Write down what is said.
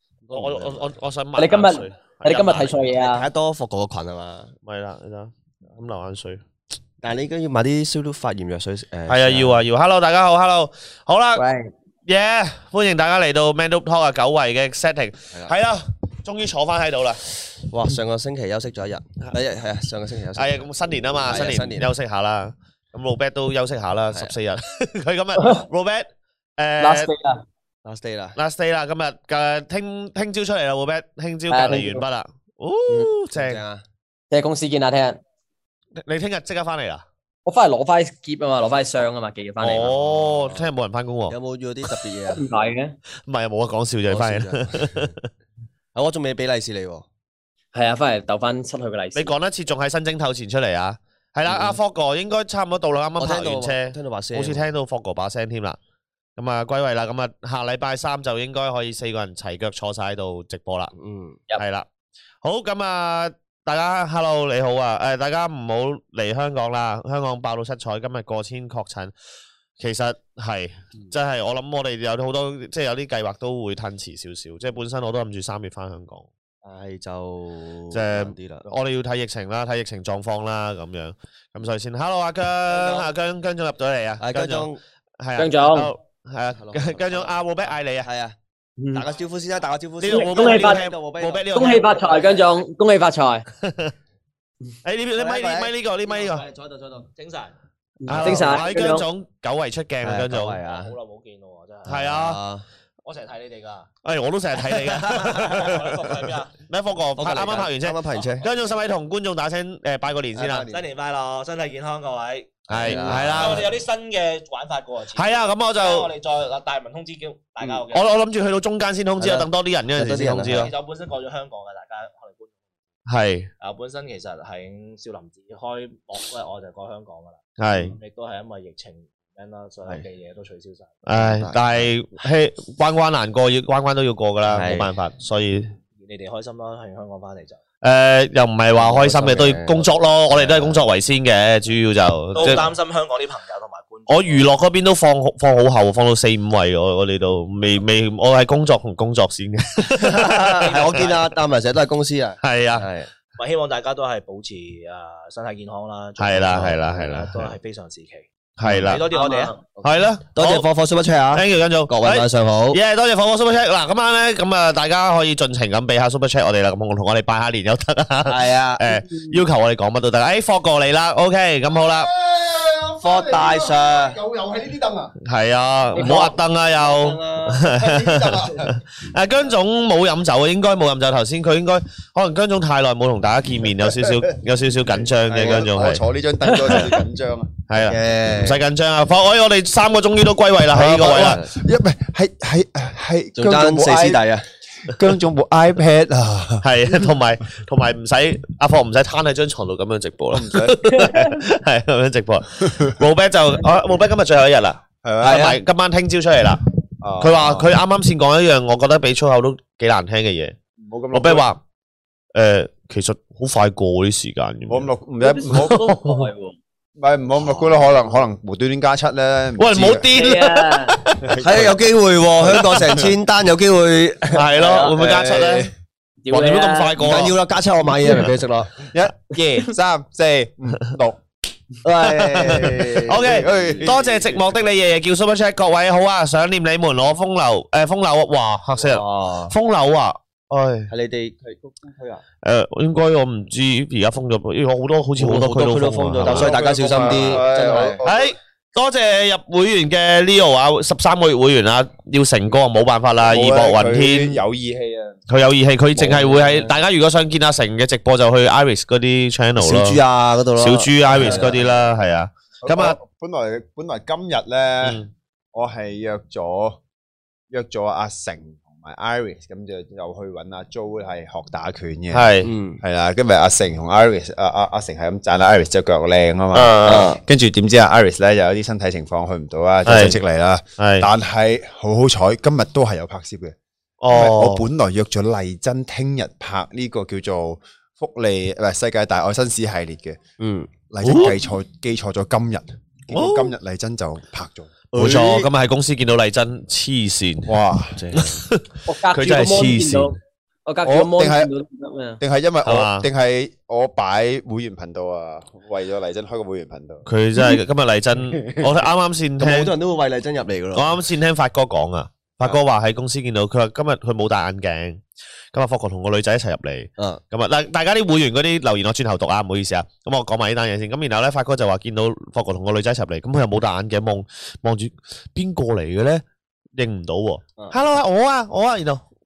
我我我我我想問你今日眼水你今日睇錯嘢睇啊！得多霍過個群係嘛？咪啦，你睇下咁流眼水。但係你應該要買啲消毒發炎藥水誒。係系啊，要啊，要。Hello，大家好，Hello，好啦，喂，耶！歡迎大家嚟到 Man Up Talk 啊，久違嘅 setting，啦係啦，終於坐翻喺度啦。哇！上個星期休息咗一日，第一日係啊，上個星期休息。係啊，咁新年啊係嘛，啊新新年年休息下啦。咁 Robert 都休息下啦，係十啊四日。 佢今日 Robert ，last à. 誒 day 啦， last day 啦， last day 啦，今日嘅聽聽朝出嚟啦，Robert 聽朝隔係啊離完畢啦。哦，正正！啊！即係公司見下聽日。你聽日即刻翻嚟啦？我翻嚟攞翻啲夾啊嘛，攞翻啲箱啊嘛，寄咗翻嚟嘛。哦，聽日冇人翻工喎。有冇要啲特別 嘢啊？唔係嘅，唔係冇啊，講笑啫，翻嚟。嚟。啊！我 仲未俾利是你喎。係啊，翻嚟逗翻出去嘅利你是。講一次，仲喺新蒸透前出嚟啊？係啦，阿 Fog 哥應該差唔多到啦，啱啱我聽拍到完車，聽到把聲。好似聽到 Fog 哥把聲添啦。咁啊，歸位啦，咁啊，下禮拜三就應該可以四個人齊腳坐晒喺度直播啦。嗯， Yep 係啦，好咁啊，大家 Hello 你好啊，誒大家唔好嚟香港啦，香港爆到七彩，今日過千確診，其實係嗯真係我諗我哋有好多即係有啲計劃都會褪遲少少，即係本身我都諗住三月翻香港。但係就即係難啲啦。我哋要睇疫情啦，睇疫情狀況啦，咁樣咁所以先。Hello 阿姜，總阿姜姜總入咗嚟啊，係姜總，係啊，姜總，hello，係啊 Hello，姜姜總阿 Robert 嗌你啊，係啊，嗯打個招呼先啦，打個招呼呢先。度 Robert 恭喜發呢度 à? Robert 呢度恭喜發財，姜總，恭喜發財，誒呢邊你咪呢咪呢個呢咪呢個，係坐喺度坐喺度，精神。À, Ờ, 精神，哇姜姜總。總久違出鏡係啊，啊姜久總違，係啊好耐冇見咯喎，真係。係啊，啊，我成日睇你哋㗎。 誒我都成日睇你噶，係咩啊？咩科哥拍啱啱拍完啱啫，啱拍完車。姜總使唔使同觀眾打聲誒拜個年先啦？拜個新年快樂，身體健康各位。係係啊係我啦哋，有啲新嘅玩法㗎喎。似乎係啊，咁我就我哋再大文通知叫大家嘅。我我諗住去到中間先通知係啊，啦等多啲人嗰陣時先通知咯等多啲人啊，其實我本身過咗香港嘅，大家可能觀眾係啊，本身其實喺少林寺開幕嗰日我就過香港㗎啦。係。咁亦都係因為疫情原因啦，所有嘅嘢都取消晒。唉，但系嘿，關關難過，要關關都要過噶啦，係冇辦法，所以你哋開心啦，喺香港翻嚟就。诶、又唔係話開心開心嘅，嘅都要工作咯，我哋都係工作為先嘅，主要就都即係擔心香港啲朋友同埋觀眾。我娛樂嗰邊都放放好後，放到四五位，我我哋都未未，我係工作同工作先嘅，係我見啊，但文成日都係公司啊。係啊， 係咪希望大家都係保持啊身體健康啦，係啦係啦係啦都係非常時期，係啦俾，多啲我哋啊，係啦，多謝好火火 super chat 啊， ，thank you 跟住各位晚上好。耶！多謝火火 Super Chat 嗱，今晚咧咁啊，大家可以盡情咁俾下 Super Chat 我哋啦，咁我同我哋拜下年又得啊， 係啊，誒要求我哋講乜都得，誒放過你啦，OK，咁好啦，霍大 Sir 又又係呢啲凳啊，係啊，唔好壓凳啊又。係呢啲凳啊，诶，姜總冇飲酒啊，應該冇飲酒。頭先佢應該可能姜總太耐冇同大家見面，有少 少有少少緊張嘅。姜總我我係坐呢張凳都有啲緊張啊，係啦，嘅唔使緊張啊。放哎，我哋三個終於都歸位啦，喺呢個位啦。一唔係係係係仲爭四師弟啊，姜總部 iPad à. 啊，係，同埋同埋唔使阿霍唔使攤喺張床度咁樣直 播啦，係咁樣直播。Robert 就啊 Robert 今日最後一日啦，係同咪？埋今晚聽朝出嚟啦。Ờ, 佢話佢啱啱先講一樣，我覺得比粗口都幾難聽嘅嘢。冇咁 Robert 話诶，其實好快過啲時間嘅。冇咁樂，唔使唔好都係喎，唔係唔好咁樂觀啦，可能可能無端端加七咧，喂，唔好癲啦係啊，à. 係啊，有機會喎，香港成千單有機會，唔系咯，會唔會加出咧？屌哇，你點解咁啊！快過啊緊？要啦，加七我買嘢嚟俾你食咯。一、二、三、四、五、六。喂 OK，多謝寂寞的你，夜夜叫 à, Super Chat，各位好啊！想念你們，我風流诶，风流哇嚇死人，Ờ. 哦，風流啊！唉，係你哋係高區啊，诶，应该我唔知而家封咗，因為我好多好似好多區都封好多區都封咗咗。所以大家小心啲真係诶，多謝入會員嘅 Leo à, 啊，十三個月會員啊，要成哥啊冇辦法啦，義薄雲天，有義氣啊！佢有義氣，佢淨係會冇喺啊大家如果想見阿成嘅直播就去 Iris 嗰啲 channel 小咯，豬啊嗰度咯，小豬 Iris 嗰啲啦，係啊，咁啊我，本來 Ừ. 本來今日咧，嗯我係約咗約咗阿成同埋 Iris，咁就又去揾阿 Jo 係學打拳嘅。系，嗯，系啦，跟住阿成同 Iris，阿阿阿成係咁赞啦，Iris 只腳靚啊嘛，Ờ. 啊跟住點知阿 Iris 咧又有啲身體情況去唔到啦，就係即嚟啦。系，但係好好彩，今日都係有拍攝嘅。因為我哦，本來約咗麗珍聽日拍呢個叫做福利唔係世界大愛紳士系列嘅，嗯，麗珍記錯記錯咗今日，結果哦今日麗珍就拍咗。冇錯，哎我今日喺公司見到麗珍，黐 線，哇！我隔住佢真係個 mon 黐線，見到我隔住個我 mon 定係見到咩啊？定係因為係嘛我，定係我擺會員頻道啊，為咗麗珍開個會員頻道。佢真係今日麗珍，我啱啱先咁好聽多。人都會為麗珍入嚟噶我咯。啱先聽發哥講啊，發哥話喺公司見到佢話今日佢冇戴眼鏡，今日霍哥同個女仔一齊入嚟，嗯咁啊嗱，大家啲會員嗰啲留言我轉頭讀啊，唔好意思啊，咁我講埋呢單嘢先，咁然後咧發哥就話見到霍哥同個女仔一齊入嚟，咁佢又冇戴眼鏡望望住邊個嚟嘅咧，認唔到喎嗯，hello 我啊我啊，然後。